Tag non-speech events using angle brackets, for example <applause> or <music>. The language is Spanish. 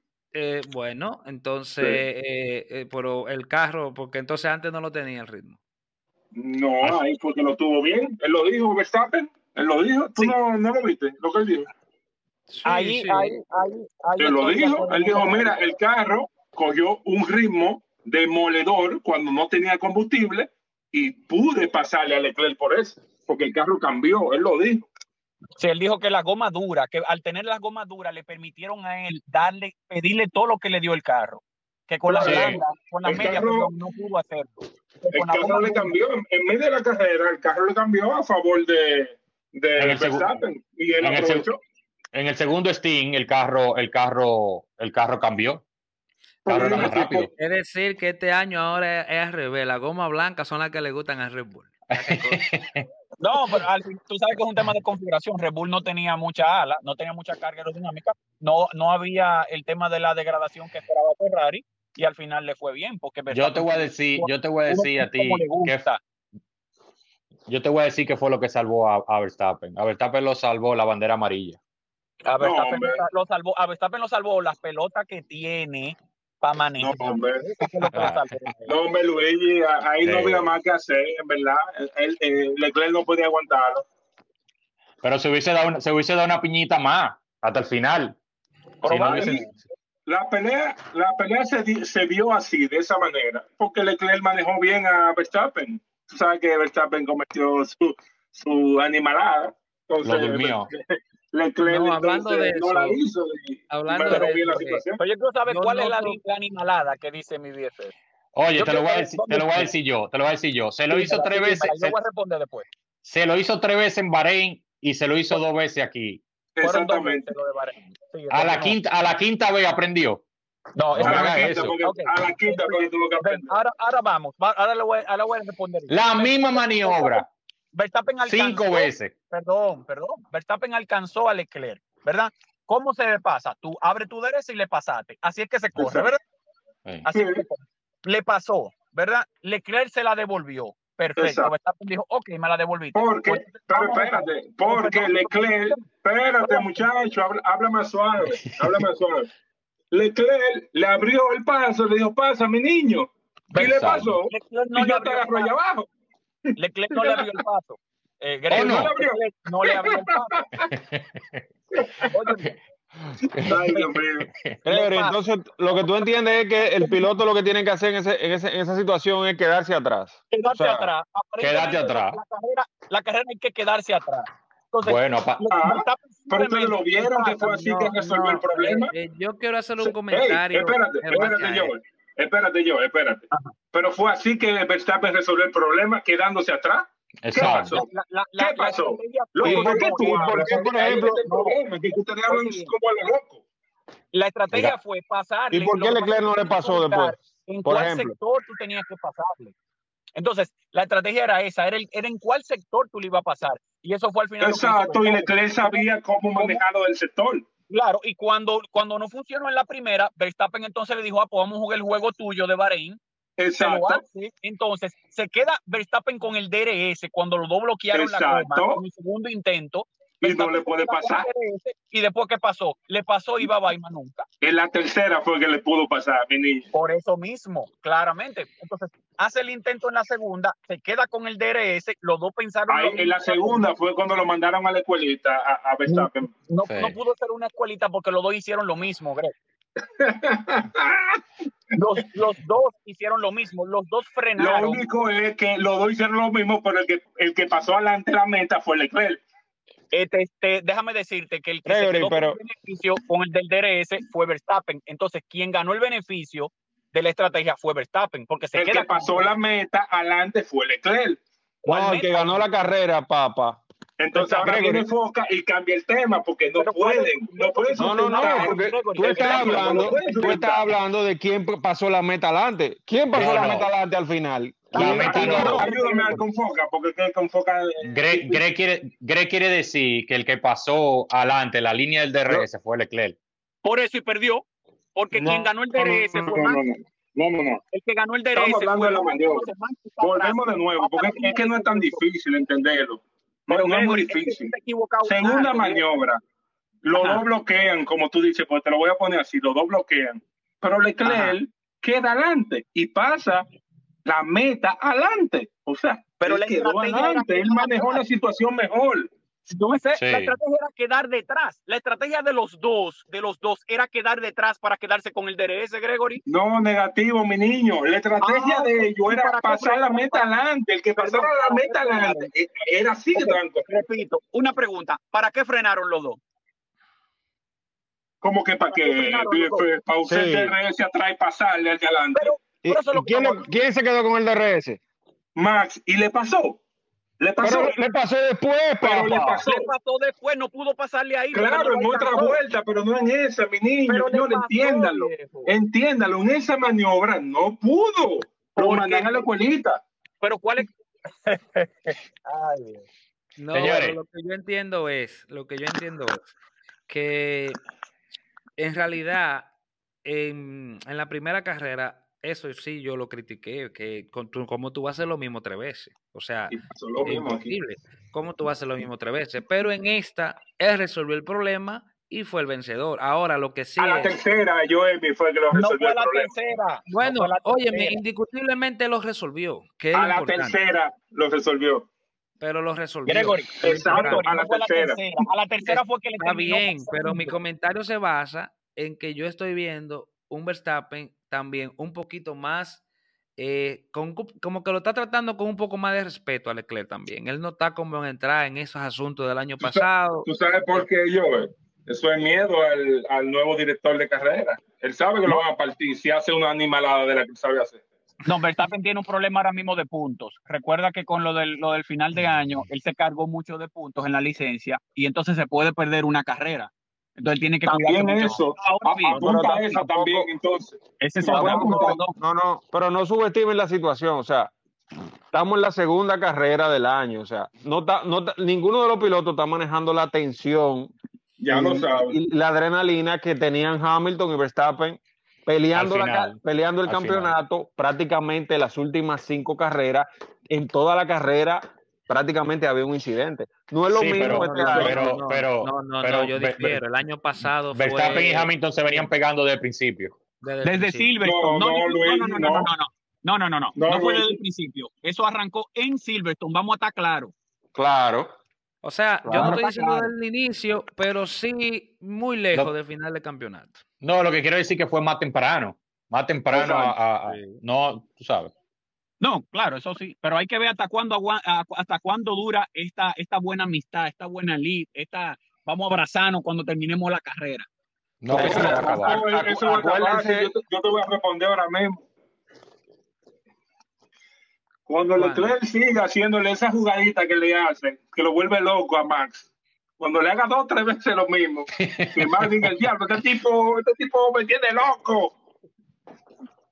Eh, bueno, entonces, eh, pero el carro, porque entonces antes no lo tenía el ritmo. No, ahí porque lo tuvo bien. Él lo dijo, Verstappen. Él lo dijo. ¿Tú no, no, lo viste? Lo que él dijo. ahí, ahí, ahí, Él lo dijo. Él dijo, mira, el carro cogió un ritmo demoledor cuando no tenía combustible y pude pasarle a Leclerc por eso, porque el carro cambió. Él lo dijo. Sí, él dijo que la goma dura, que al tener las gomas duras le permitieron a él darle, pedirle todo lo que le dio el carro que con la con la media no pudo hacerlo. El carro le cambió, en medio de la carrera, el carro le cambió a favor de, de en Verstappen y él en aprovechó. El, en el segundo Steam, el carro, el carro, el carro cambió. Es decir, que este año ahora es al revés. Las gomas blancas son las que le gustan a Red Bull. <laughs> no, pero tú sabes que es un tema de configuración. Red Bull no tenía mucha ala, no tenía mucha carga aerodinámica, no, no había el tema de la degradación que esperaba Ferrari y al final le fue bien. Porque yo te voy a decir, yo te voy a decir a ti que yo te voy a decir que fue lo que salvó a, Verstappen. A Verstappen lo salvó la bandera amarilla. A Verstappen, lo salvó, a Verstappen lo salvó las pelotas que tiene para manejar. No, hombre. no, hombre, Luigi, ahí no había más que hacer, en verdad. El, el, Leclerc no podía aguantarlo. Pero se hubiese dado una, se hubiese dado una piñita más hasta el final. Si no hubiese, la pelea, la pelea se, se vio así, de esa manera, porque Leclerc manejó bien a Verstappen. Tú sabes que Verstappen cometió su, su animalada. Entonces, Lo durmió. <laughs> Leclerc no, hablando de eso, no la hizo hablando de bien la situación. Oye, ¿tú sabes cuál es la, la, animalada que dice mi viejo? Oye, te lo, voy a decir, te lo voy a decir yo, te lo voy a decir yo. Se lo hizo tres veces. Yo voy a responder después. Se lo hizo tres veces en Bahrein y se lo hizo dos veces aquí. Exactamente. a, la quinta, a la quinta vez aprendió. No, es a, la quinta, eso. Porque, okay. a la quinta porque tuvo que aprender. Ahora, ahora vamos, ahora le voy, ahora voy a responder. La misma maniobra. Verstappen alcanzó, Cinco veces. Perdón, perdón. Verstappen alcanzó a Leclerc, ¿verdad? ¿Cómo se le pasa? Tú abres tu derecha y le pasaste. Así es que se corre, ¿verdad? Sí. Así es que le pasó, ¿verdad? Leclerc se la devolvió. Perfecto. Verstappen dijo, ok, me la devolví. Porque, pues, pero espérate, porque Leclerc, espérate muchacho, habla, habla más suave, habla más suave. Leclerc le abrió el paso, le dijo, pasa mi niño. ¿Qué le pasó? no y yo te agarro allá abajo. Leclerc no le abrió el paso. Eh, Greg, no? No, le abrió, no le abrió el paso. Oye, Ay, Dios mío. Pero, entonces, lo que tú entiendes es que el piloto lo que tiene que hacer en, ese, en, ese, en esa situación es quedarse atrás. Quedarse o sea, atrás. Quedarte atrás. La carrera, la carrera hay que quedarse atrás. Entonces, bueno, pa ah, pero ustedes lo vieron que fue así no, que resolvió no, el problema. Eh, yo quiero hacer un comentario. Hey, espérate, espérate, yo. Espérate, yo, espérate. Ajá. Pero fue así que Verstappen resolvió el problema quedándose atrás. Exacto. ¿Qué pasó? La, la, ¿Qué pasó? Loco, ¿por qué tú? ¿Por qué, por ejemplo, problema, que ustedes hablan como a lo loco? La estrategia Mira. fue pasarle. ¿Y por qué Leclerc no le pasó después? ¿En por cuál ejemplo? sector tú tenías que pasarle? Entonces, la estrategia era esa, era, el, era en cuál sector tú le ibas a pasar. Y eso fue al final. Exacto, y Leclerc sabía cómo manejarlo del sector. Claro, y cuando, cuando no funcionó en la primera, Verstappen entonces le dijo, ah, pues vamos a jugar el juego tuyo de Bahrein. Exacto. Hace, entonces, se queda Verstappen con el DRS cuando los dos bloquearon Exacto. la goma en el segundo intento. Y no le puede pasar. Y después, ¿qué pasó? Le pasó y va a más nunca. En la tercera fue que le pudo pasar, mi niño. Por eso mismo, claramente. Entonces, hace el intento en la segunda, se queda con el DRS, los dos pensaron. en la segunda fue cuando lo mandaron a la escuelita a, a Verstappen. No, no, pudo ser una escuelita porque los dos hicieron lo mismo, Greg. <laughs> los, los, dos hicieron lo mismo, los dos frenaron. Lo único es que los dos hicieron lo mismo, pero el que, el que pasó adelante la meta fue Leclerc. Este, este, déjame decirte que el que se quedó con el beneficio con el del DRS fue Verstappen. Entonces, quien ganó el beneficio de la estrategia fue Verstappen, porque se el que pasó la meta adelante fue Leclerc. No, el que ganó la carrera, papá. Entonces ahora viene enfoca y cambia el tema porque no pueden, no pueden. No, no, no, porque tú estás hablando, tú estás hablando de quién pasó la meta adelante. ¿Quién pasó la meta adelante al final? La meta no. Ayúdame al Confoca, porque que Confoca. Greg, Greg, quiere, Greg quiere decir que el que pasó adelante la línea del DRS fue Leclerc. Por eso y perdió, porque quien ganó el DRS fue Max. No, no, no. El que ganó el DRS. Estamos hablando de la maniobra. Volvemos de nuevo, porque es que no es tan difícil entenderlo. Pero no es muy difícil. Segunda maniobra. Los dos bloquean, como tú dices, pues te lo voy a poner así, los dos bloquean. Pero Leclerc queda adelante y pasa la meta adelante. O sea, pero él quedó adelante, él manejó la situación mejor. La estrategia era quedar detrás. La estrategia de los dos, de los dos, era quedar detrás para quedarse con el DRS, Gregory. No, negativo, mi niño. La estrategia ah, de ellos era pasar la meta adelante. El que pasara la meta adelante eh, era así, Franco. Repito, una pregunta. ¿Para qué frenaron los dos? ¿Cómo que para qué? Para usar el DRS atrás y pasarle hacia adelante. ¿Quién se quedó con el DRS? Max, ¿y le pasó? Le pasó. le pasó después, pero le pasó. le pasó. después, no pudo pasarle ahí. Claro, en otra vuelta, pero no en esa, mi niño. no, entiéndalo. Entiéndalo, en esa maniobra no pudo. Pero maneja la cuelita. Pero ¿cuál es? <laughs> Ay, no, lo que yo entiendo es, lo que yo entiendo es que en realidad en, en la primera carrera eso sí yo lo critiqué, que con como tú vas a hacer lo mismo tres veces. O sea, es imposible. ¿Cómo tú vas a hacer lo mismo tres veces? Pero en esta, él resolvió el problema y fue el vencedor. Ahora, lo que sí. A la tercera, Joemi fue que lo resolvió. No fue a la tercera. Bueno, oye, indiscutiblemente lo resolvió. Que a la tercera lo resolvió. Pero lo resolvió. Gregory, exacto, a la tercera. A la tercera fue que le Está bien, pero mi comentario se basa en que yo estoy viendo un Verstappen también un poquito más, eh, como que lo está tratando con un poco más de respeto a Leclerc también. Él no está como en entrar en esos asuntos del año pasado. ¿Tú sabes por qué yo? Eso es miedo al, al, nuevo director de carrera. Él sabe que lo van a partir si hace una animalada de la que sabe hacer. No, Verstappen tiene un problema ahora mismo de puntos. Recuerda que con lo del, lo del final de año, él se cargó mucho de puntos en la licencia y entonces se puede perder una carrera. Entonces tiene que también eso. Apunta esa también, entonces. Ese es no, no, no, pero no subestimen la situación. O sea, estamos en la segunda carrera del año. O sea, no, no ninguno de los pilotos está manejando la tensión ya y, y la adrenalina que tenían Hamilton y Verstappen peleando, la, peleando el campeonato prácticamente las últimas cinco carreras. En toda la carrera prácticamente había un incidente. No es lo mismo pero, este año. Pero, no, no, no, yo difiero. El año pasado Verstappen y Hamilton se venían pegando desde el principio. Desde, Silverstone. No, no, no, no, no, no, no, no, no, no, no, fue desde el principio. Eso arrancó en Silverstone, vamos a estar claros. Claro. O sea, yo no estoy diciendo desde el inicio, pero sí muy lejos del final del campeonato. No, lo que quiero decir que fue más temprano. Más temprano a, no, tú sabes. No, claro, eso sí, pero hay que ver hasta cuándo hasta cuándo dura esta, esta buena amistad, esta buena lead, esta vamos a abrazarnos cuando terminemos la carrera. No, eso, no, eso, yo, yo, te voy a responder ahora mismo. Cuando bueno. Leclerc siga haciéndole esa jugadita que le hacen, que lo vuelve loco a Max, cuando le haga dos o tres veces lo mismo, que Max diga el diablo, este tipo, este tipo me tiene loco